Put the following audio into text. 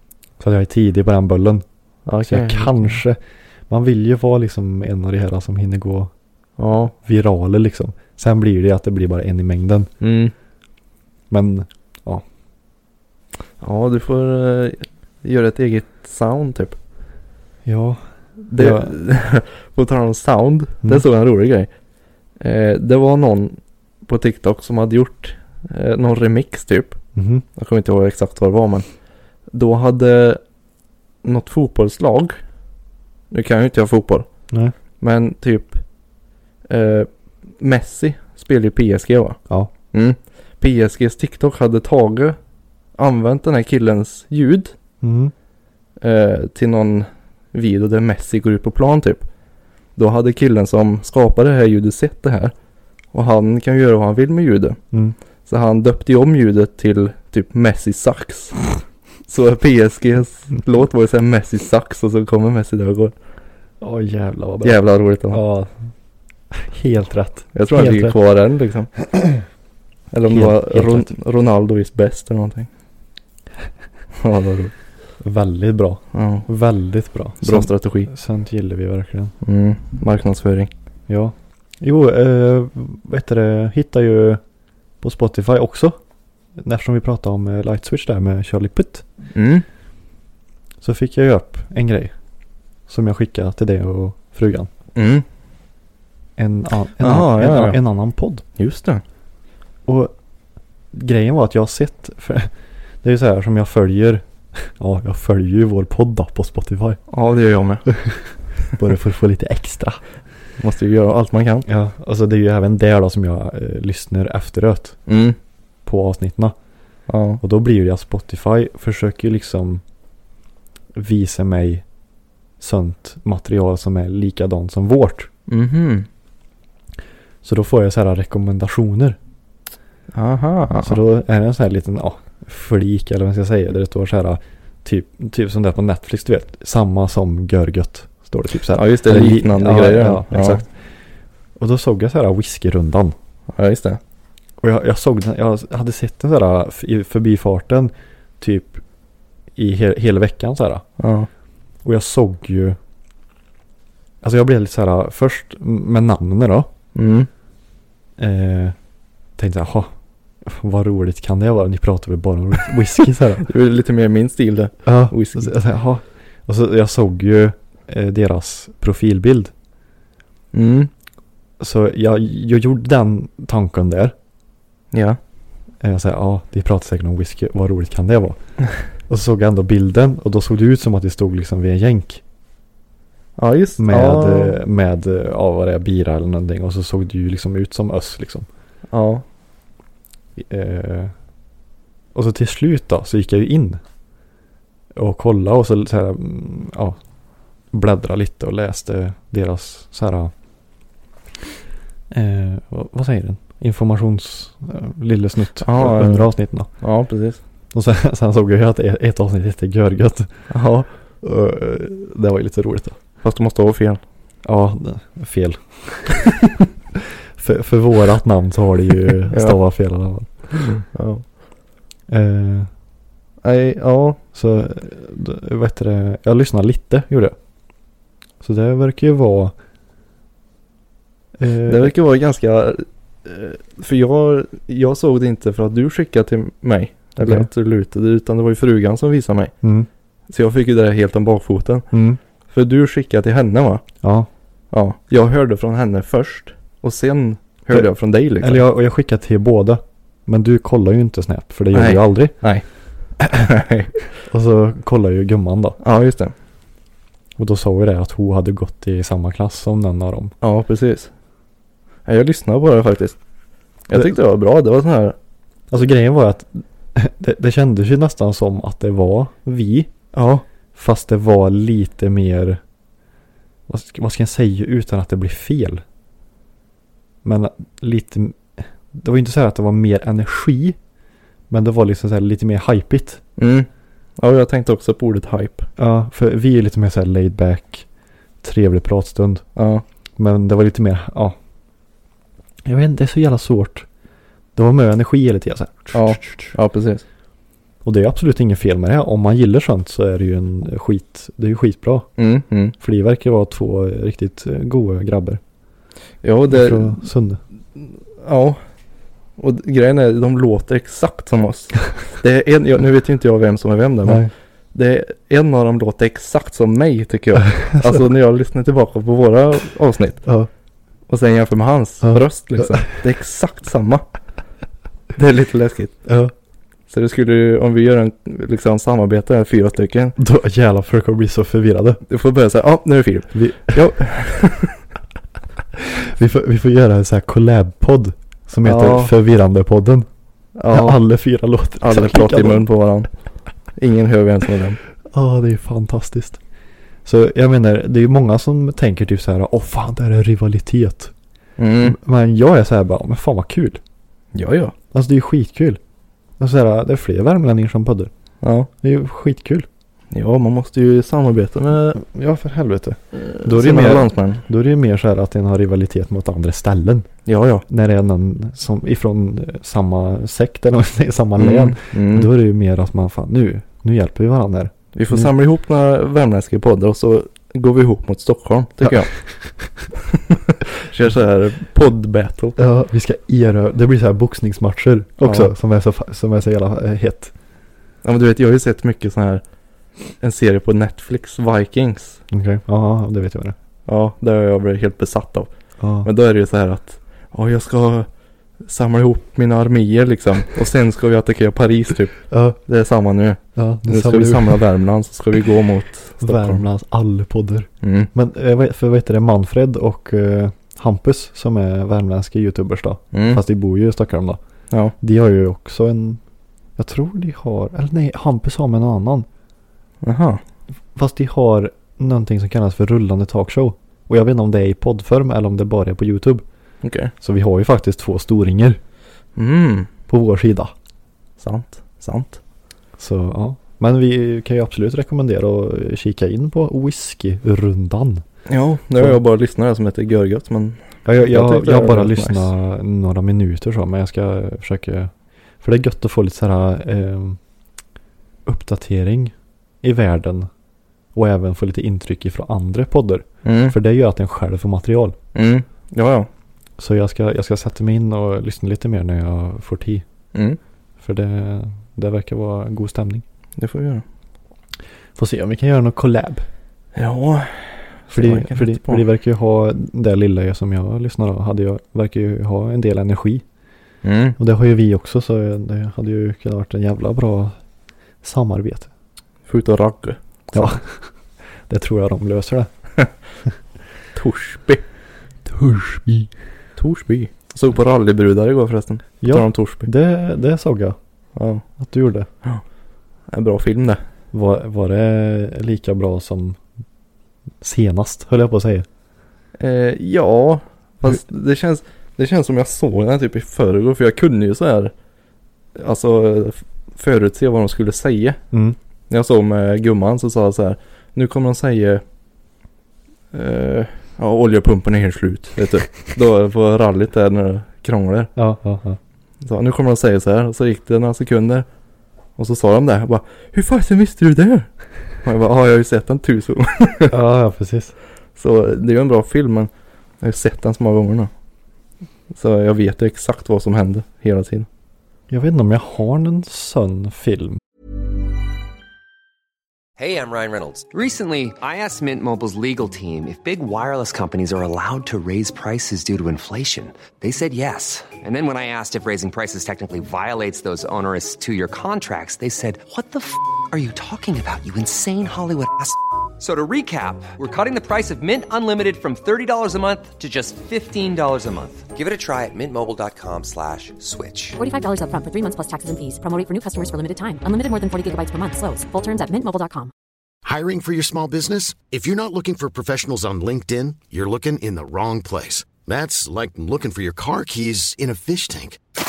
Så att jag är tidig på den bullen. Okej. Så jag kanske, man vill ju vara liksom en av de här som hinner gå Ja. viraler liksom. Sen blir det ju att det blir bara en i mängden. Mm. Men Ja, du får eh, göra ett eget sound typ. ja, Det, Ja. på tal om sound, Mm. det såg jag en rolig grej. Eh, det var någon på TikTok som hade gjort eh, någon remix typ. mhm, Jag kommer inte ihåg exakt vad det var men. Då hade något fotbollslag. Nu kan jag ju inte jag fotboll. nej, Men typ eh, Messi spelar ju PSG va? Ja. Mm. PSGs TikTok hade tagit, använt den här killens ljud mhm, eh, till någon video där Messi går ut på plan typ. Då hade killen som skapade det här ljudet sett det här. Och han kan ju göra vad han vill med ljudet. mm. Så han döpte ju om ljudet till typ Messi sax. Så PSGs låt var ju såhär Messi sax och så kommer Messi där och går. Åh jävlar vad bra. Jävla roligt. Ja. Ja, helt rätt. Jag tror han Helt ligger rätt. kvar än liksom. Eller om det Helt- var helt Ron- Ronaldo is best eller någonting. ja, det var roligt. Väldigt bra. Ja, Väldigt bra. bra strategi. Sånt- Sånt gillar vi verkligen. Mm, marknadsföring. Ja. Jo, eh, vet du det, hittar ju på Spotify också. Eftersom vi pratade om eh, Light Switch där med Charlie Putt. Mm. Så fick jag ju upp en grej. Som jag skickade till dig och frugan. Mm. En, an, en, Aha, annan- ja, en, ja. en annan podd. Just det. Och grejen var att jag har sett. För det är ju så här som jag följer. Ja, jag följer ju vår podd då på Spotify. Ja, det gör jag med. Bara för att få lite extra. Måste ju göra allt man kan. Ja, alltså det är ju även där då som jag eh, lyssnar efteråt Mm. på avsnitten. Ja. Och då blir det att Spotify försöker ju liksom visa mig sånt material som är likadant som vårt. Mhm. Så då får jag så här rekommendationer. Aha. Så Alltså då är det en sån här liten ja, flik eller vad man ska säga. Där det står så här typ, typ som det är på Netflix du vet. Samma som görgött. Står det typ så här. ja, just det. Eller li- liknande ja, grejer. Ja, exakt. Och då såg jag så här whiskyrundan. Ja, just det. Och jag, jag såg den, jag hade sett den sådär i förbifarten typ i he, hela veckan sådär. Ja. Och jag såg ju Alltså jag blev lite såhär först med namnen då. Mm. Eh, tänkte såhär, "Ha, vad roligt kan det vara? Ni pratar väl bara om whisky såhär. Det är lite mer min stil det. ja, Whisky. Och så, jag sa, "Jaha." och så jag såg ju eh, deras profilbild. Mm. Så jag, jag gjorde den tanken där. Ja. Eh, Jag sa, ja, det pratar säkert om whisky. Vad roligt kan det vara? och så såg jag ändå bilden och då såg det ut som att det stod liksom vid en jänk. Ja, just Med, Ja. eh, med eh, ja, vad det är, bira eller någonting. Och så såg det ju liksom ut som öss liksom. ja. Eh, och så till slut då, så gick jag ju in. Och kollade och så, så här, mm, ja, bläddrade lite och läste deras så här. Eh, vad, vad säger den? Informations, eh, lille snutt. Ja, under ja. avsnitten då. Ja, precis. Och sen, sen såg jag ju att ett, ett avsnitt hette Görgött. Ja. Och, eh, Det var ju lite roligt då. Fast du måste ha fel. Ja, det- fel. för, för vårat namn så har det ju Ja. stavat fel i alla fall. Ja. Eh, Nej, ja. Så, eh, d- vad heter det, jag lyssnade lite gjorde jag. Så det verkar ju vara... eh, Det verkar vara ganska... eh, För jag, jag såg det inte för att du skickade till mig. Eller Okej. att du lutade. Utan det var ju frugan som visade mig. Mm, Så jag fick ju det där helt om bakfoten. mm, För du skickade till henne va? ja, Ja. Jag hörde från henne först. Och sen Hörde jag från dig liksom. Eller jag, och jag skickade till båda. Men du kollar ju inte Snap för det gör Nej. du ju aldrig. Nej. Och så kollar ju gumman då. ja, just det. Och då sa ju det att hon hade gått i samma klass som den av dem. Ja, precis. Ja, Jag lyssnade på det faktiskt. Jag Det- tyckte det var bra. Det var sån här. Alltså grejen var ju att det, det kändes ju nästan som att det var vi. Ja. Fast det var lite mer. Vad ska, vad ska jag säga utan att det blir fel? Men lite. Det var ju inte så här att det var mer energi. Men det var liksom så här lite mer hypigt. Mm. Ja, jag tänkte också på ordet hype. Ja, för vi är lite mer så här laid back, trevlig pratstund. Ja. Men det var lite mer, ja. Jag vet inte, det är så jävla svårt. Det var mer energi hela tiden så här. Ja. Ja, precis. Och det är absolut inget fel med det. Om man gillar sånt så är det ju en skit, det är ju skitbra. Mm, mm. För det verkar vara två riktigt eh, goa grabbar. Jo, det, Från Sunne. Ja. Och d- grejen är, de låter exakt som oss. Det är en, jag, nu vet ju inte jag vem som är vem där, men Nej. det är, en av dem låter exakt som mig tycker jag. Alltså när jag lyssnar tillbaka på våra avsnitt Ja. och sen jämför med hans Ja. röst liksom. Det är exakt samma. Det är lite läskigt. ja. Så det skulle ju, om vi gör en liksom samarbete här, fyra stycken. Då, jävlar, folk kommer bli så förvirrade. Du får börja säga, ja nu är det Filip. Vi, Ja. vi, får, vi får göra en sån här collab-podd. Som heter Ja. Förvirrande-podden. Ja, Alla fyra låter alla exakt pratar i likadant. mun på varandra. Ingen hör vem som är vem. Ja, det är fantastiskt. Så jag menar, det är ju många som tänker typ så här, åh fan, det här är rivalitet. Mm. Men jag är så här bara, men fan vad kul. Ja, ja. Alltså det är ju skitkul. Alltså så här, det är fler värmlänningar som poddar. Ja. Det är ju skitkul. Ja, man måste ju samarbeta med Ja, för helvete. Då är det mer- mer landsmän. Då är det ju mer så här att en har rivalitet mot andra ställen. Ja, ja. När det är någon som ifrån eh, samma sekt eller vad man säger, samma län. Mm. Då är det ju mer att man fan, nu, nu hjälper vi varandra här. Vi får Mm. samla ihop några värmländska poddar och så går vi ihop mot Stockholm, tycker jag. Kör så här poddbattle. Ja, vi ska erövra. Det blir så här boxningsmatcher också Ja. som är så, fa- som är så jävla eh, hett. Ja, men du vet, jag har ju sett mycket sån här, en serie på Netflix, Vikings. Okej. Ja, det vet jag vad det är. Ja, där har jag blivit helt besatt av. Ja. Men då är det ju så här att, ja, jag ska samla ihop mina arméer liksom. Och sen ska vi attackera Paris typ. Ja, Det är samma nu. ja, Nu ska samlar vi ihop samla Värmland, så ska vi gå mot Stockholm. Värmlands alpoddar. Mm. Men eh, vad- för vad heter det, Manfred och eh, Hampus som är värmländska youtubers då. Mm. Fast de bor ju i Stockholm då. Ja, De har ju också en, jag tror de har, eller nej Hampus har med en annan. jaha. Fast de har någonting som kallas för rullande talkshow. Och jag vet inte om det är i poddform eller om det bara är på youtube. Okej. Så vi har ju faktiskt två storringar Mm. på vår sida. Sant, sant. Så ja. Men vi kan ju absolut rekommendera att kika in på whiskyrundan. Ja, nu har jag bara lyssnare som heter Görgött men Ja, jag, Jag jag, jag, tyckte det var bara rätt lyssnar några minuter så, men jag ska försöka. För det är gött att få lite så här eh, uppdatering i världen. Och även få lite intryck ifrån andra poddar. mm. För det gör att en själv får material. Mm. Ja, ja. Så jag ska, jag ska sätta mig in och lyssna lite mer när jag får tid. Mm. För det, det verkar vara god stämning. Det får vi göra. Får se om vi kan göra något collab. Ja. För Det verkar det, för det, inte på. för det verkar ju ha, det lilla som jag lyssnar av, hade jag, verkar ju ha en del energi. Mm. Och det har ju vi också så det hade ju kunnat varit en jävla bra samarbete. Får ut och ragga. Det tror jag de löser det. Torsby. Torsby. Torsby. Såg på rallybrudar igår förresten. Ja. Tar Ja, om Torsby. det, det såg jag Ja. att du gjorde. En bra film det. Var, var det lika bra som senast höll jag på att säga. Eh, ja. Fast det känns, det känns som jag såg den här typ i förrgår för jag kunde ju så här. Alltså eh, f- förutse vad de skulle säga. Mm. När jag såg med gumman så sa jag så här. Nu kommer de säga. Eh, ja oljepumpen är helt slut. Vet du. Då på rallyt där när det krånglar. Ja, ja, ja. Så, nu kommer de säga så här. Och så gick det några sekunder. Och så sa de det. Jag bara. Hur fasen visste du det? Och jag bara. Ja jag har ju sett den tusen gånger. ja, ja precis. Så det är ju en bra film men. Jag har ju sett den så många gånger nu. Så jag vet ju exakt vad som hände hela tiden. Jag vet inte om jag har någon sån film. Hey, I'm Ryan Reynolds. Recently, I asked Mint Mobile's legal team if big wireless companies are allowed to raise prices due to inflation. They said yes. And then when I asked if raising prices technically violates those onerous two year contracts, they said, What the f are you talking about, you insane Hollywood ass? f- So to recap, we're cutting the price of Mint Unlimited from $30 a month to just $15 a month. Give it a try at mintmobile.com slash switch. $45 upfront for three months plus taxes and fees. Promoting for new customers for limited time. Unlimited more than 40 gigabytes per month. Slows. Full terms at mintmobile.com. Hiring for your small business? If you're not looking for professionals on LinkedIn, you're looking in the wrong place. That's like looking for your car keys in a fish tank.